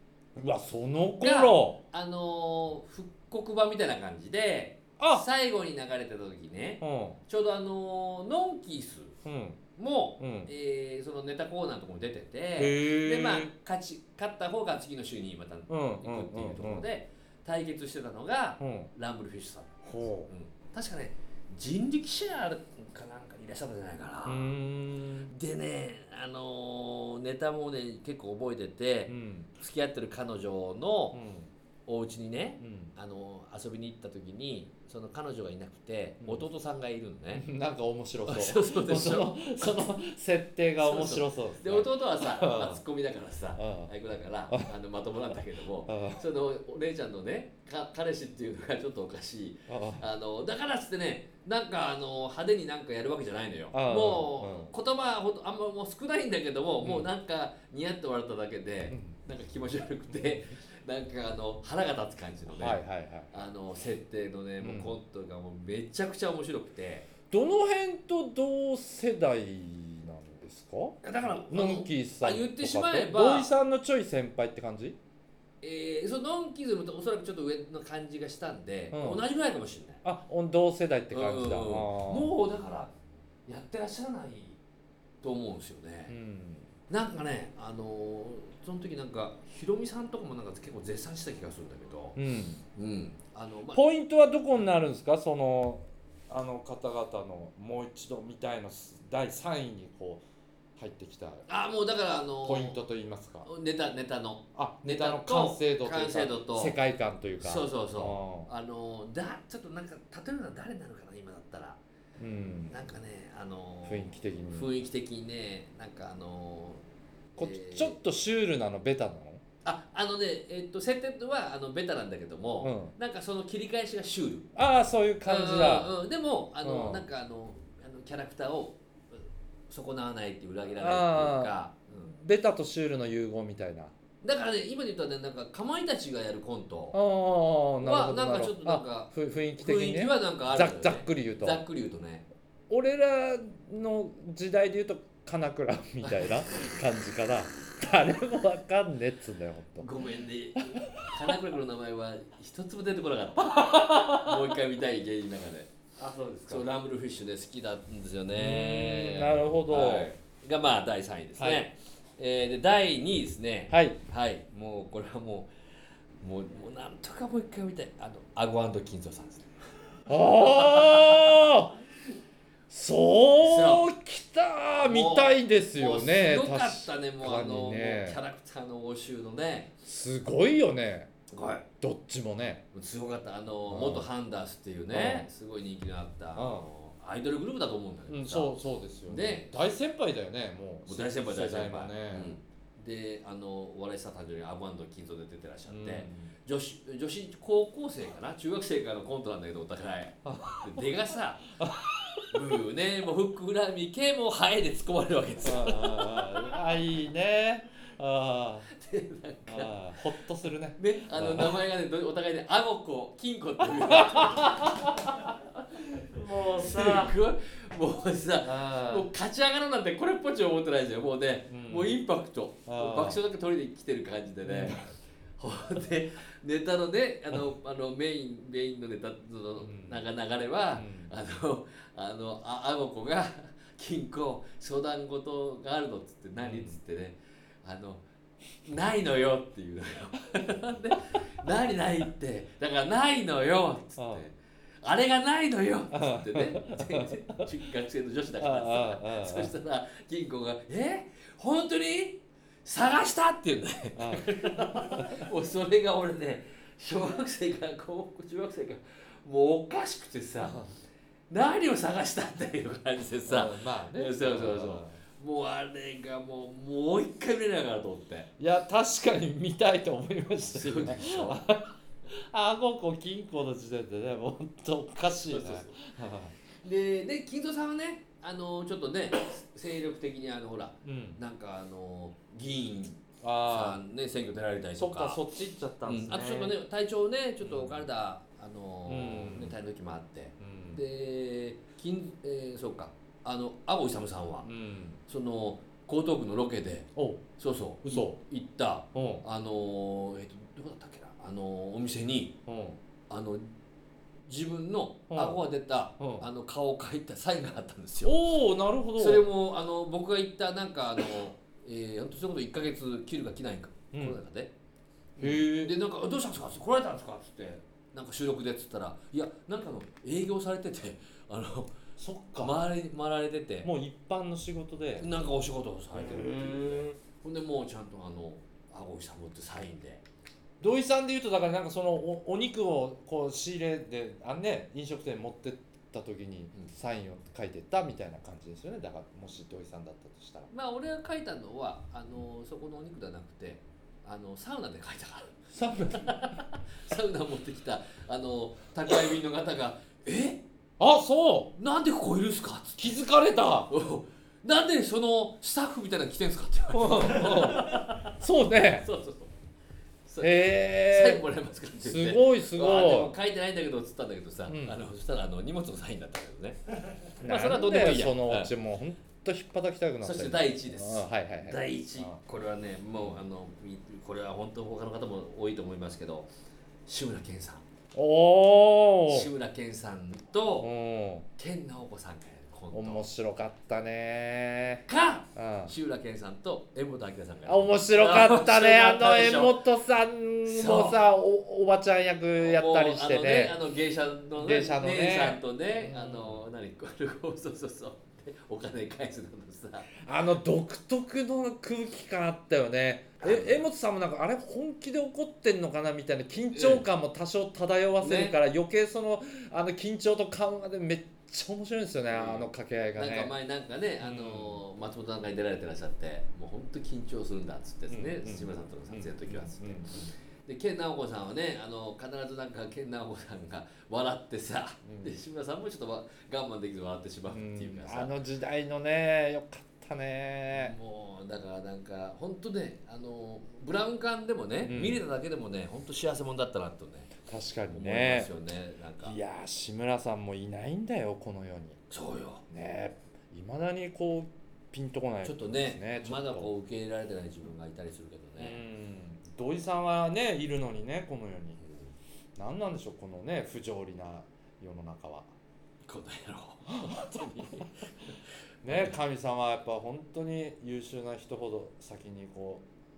うわその頃」あの復刻版みたいな感じであ最後に流れてた時ねうちょうどあのノンキースんうんも、うんえーそのネタコーナーのとこも出ててへえでまあ勝ち勝った方が次の週にまた行くうんうんうんっていうとこうろんで対決してたのがうんランブルフィッシュさん、ほうん確かね人力車かなんかにいらっしゃったんじゃないかな。ううーんでね、あのーネタもね結構覚えてて、うん付き合ってる彼女うのんお家にね、うんあのー遊びに行った時にその彼女がいなくて、うん弟さんがいるのね、なんか面白 そそううそうでしょのその設定が面白そうですでね弟はさ、うんまあ、ツッコミだからさうん相子だからあのまともなんだけどもあそのお姉ちゃんのねか彼氏っていうのがちょっとおかしいああのだからっつってねなんかあの派手になんかやるわけじゃないのよあーもう、言葉はほんとあんまもう少ないんだけども、うんもうなんかニヤッと笑っただけで、なんか気持ち悪くて なんかあの腹が立つ感じのね、はいはいはいあの設定のねもううんコントがもうめちゃくちゃ面白くてどの辺と同世代なんですかだからのんきーさんとかあ言ってしまえば土井さんのちょい先輩って感じええー、そのノンキズムとおそらくちょっと上の感じがしたんで、うん同じぐらいかもしれないあ同世代って感じだ、うんうんうんあーもうだからやってらっしゃらないと思うんですよね、うんなんかねあのーその時なんかヒロミさんとかもなんか結構絶賛した気がするんだけど、うんうんあのまあ、ポイントはどこになるんですかそのあの方々のもう一度みたいの第3位にこう入ってきたあーもうだからあのーポイントといいますかネタネタのあネネタタのの完成度というか完成度と世界観というかそうそうそうそあのーだちょっとなんか例えるのは誰なのかな今だったらう、うん、なんかねあのー雰囲気的に雰囲気的にねなんかあのーこえーちょっとシュールなのベタなのああのねえっと設定はあのベタなんだけども、なんかその切り返しがシュールああそういう感じうだ、んうんうんでもあの、うんなんかあのあのキャラクターをうん損なわないっていう裏切らないっていうか、ベタとシュールの融合みたいなあうん、だからね今で言ったらねなんかかまいたちがやるコントあーなるほはどなんかちょるっほとどなんかあふ雰囲気的雰囲に気ねはなんかあるざんだよっねざっくり言うとざっくり言うとね俺らの時代で言うと金倉みた いな感じかな誰もわかんねえっつうんだよほんとごめんね金倉君の名前は一つも出てこなかったもう一回見たい芸人の中であそうですそうランブルフィッシュで好きだったんですよねねなるほどははいい、がまあ第3位ですね、はいえーで第2位ですねはい、はい、もうこれはもうもうもうなんとかもう一回見たいあのアゴ金蔵さんですねああそうきたみたいですよねもうすごか確ったねもうあの、ねもうキャラクターの応酬のねすごいよねはどっちもねいすごかったあの、うん元ハンダースっていうね、すごい人気のあった、あのアイドルグループだと思うんだけうどんさ、そうそうですよねね大先輩だよねもうもう大先輩大先世代輩、もね、うん、であのお笑いスター誕生にアゴ金蔵で出てらっしゃって、うん女子女子高校生かな中学生からのコントなんだけどお互いで出がさブーねもう膨らみ系もハエで突っ込まれるわけですよああいいねああああほっとするねねあの名前がねどお互いねアゴコ金庫っていうもうすごいもうさあもう勝ち上がるなんてこれっぽっち思ってないじゃんもうね、うんもうインパクトあ爆笑だけ取りに来てる感じでね、 ほんでネタのねあ のあのメインメインのネタのうんなんか流れは、うんあの、あの、あ、あの子が。 金庫、相談事があるのっつって、何うっんつってね。あの。ないのよっていうのよ。 で、何ないって、だからないのよっつってあ。あれがないのよっつって ね。全然学生の女子だからさ。あああそしたら、金庫が、え、本当に。探したって いうね。あもうそれが俺ね小学生から高校中学生からもうおかしくてさ何を探したっていう感じでさまそうそうそうもうあれがもうもう一回見れないかなと思っていや確かに見たいと思いましたすよごいでしょあごこ金庫の時点でねもうほんとおかしいそうねそうそうでで金蔵さんはねあのちょっとね精力的にあのほらうんなんかあの議員さあんね選挙出られたありそとっかかそっち行っちゃったんですうんねあとちょっとね体調ねちょっとお体、あのうんね大変な時もあってうんで金、えーそうかあの青勇さんはうんその江東区のロケでおうそうそう嘘い行ったうんあのーえっとどうだったっけなあのーお店にうんあの自分のうん顎が出た、うんあの顔を描いたサインがあったんですよ。おおなるほどそれもあの僕が行ったなんかあの、 えー、ほんとそれこそ1ヶ月切るか切ないか、こうのん中で。へえでなんか「どうしたんですか?」って来られたんですか?」っつって「なんか収録で」っつったら「いやなんかの営業されててあのそっか回り回られててもう一般の仕事でなんかお仕事をされてるっていうへえほんでもうちゃんとあの顎久保ってサインで土井さんでいうとだからなんかそのおお肉をこう仕入れであのね飲食店持ってった時にうんサインを書いてったみたいな感じですよねだからもし土井さんだったとしたらまあ俺が書いたのはあのそこのお肉じゃなくてあのサウナで書いたからサウナ サウナ持ってきたあの宅配便の方が「えあそうなんでここいるんすか?」っつって 気づかれたおう「なんでそのスタッフみたいなの来てんすか?」って言われ そうねてそうそうそうそうサインへえもらえますかって言ってすごいすあでもご書いてないんだけどっつったんだけどさ、うんあのそしたらあの荷物のサインだったけどねいまあそれはどうでもいいやなんだよそのうちもう本と引っ叩きたくなっそたして第一位ですあはいはいはい第一あこれはねもうあのみこれは本当他の方も多いと思いますけど志村けんさんお志村けんさんとお健直子さんがやるコン面白かったねトかうん志村けんさんと柄本明さんがやある面白かったねああ面白かったのでし柄ょ本さんもさおおばちゃん役やったりしてねもうあのねあの芸者のね芸者のね姉さんとね、うんあの何これ そうそうそうでお金返すなのさあの独特の空気感あったよねえ柄本さんもなんかあれ本気で怒ってんのかなみたいな緊張感も多少漂わせるから、余計そのあの緊張と緩和でめっちゃ面白いんですよね、うんあの掛け合いがなんかね前なんかね、あの松本なんかに出られてらっしゃってもう本当緊張するんだっつってですね、うんうん志村さんとの撮影の時はっつって、うんうんで健直子さんはねあの必ずなんか健直子さんが笑ってさ、うんで志村さんもちょっとわ我慢できず笑ってしまうっていうかさ、あの時代のねよかったねもうだからなんか本当ねあのブラウン管でもね、うん見れただけでもね本当幸せ者だったなとね確か思にいまねすよねなんかいやー志村さんもいないんだよこの世にそうよねいまだにこうピンとこないちょっとねですねまだちょっとこう受け入れられてない自分がいたりするけどうね、ん土井さんはねいるのにねこの世に何なんでしょうこのね不条理な世の中はこの野郎本当にね神様はやっぱ本当に優秀な人ほど先にこ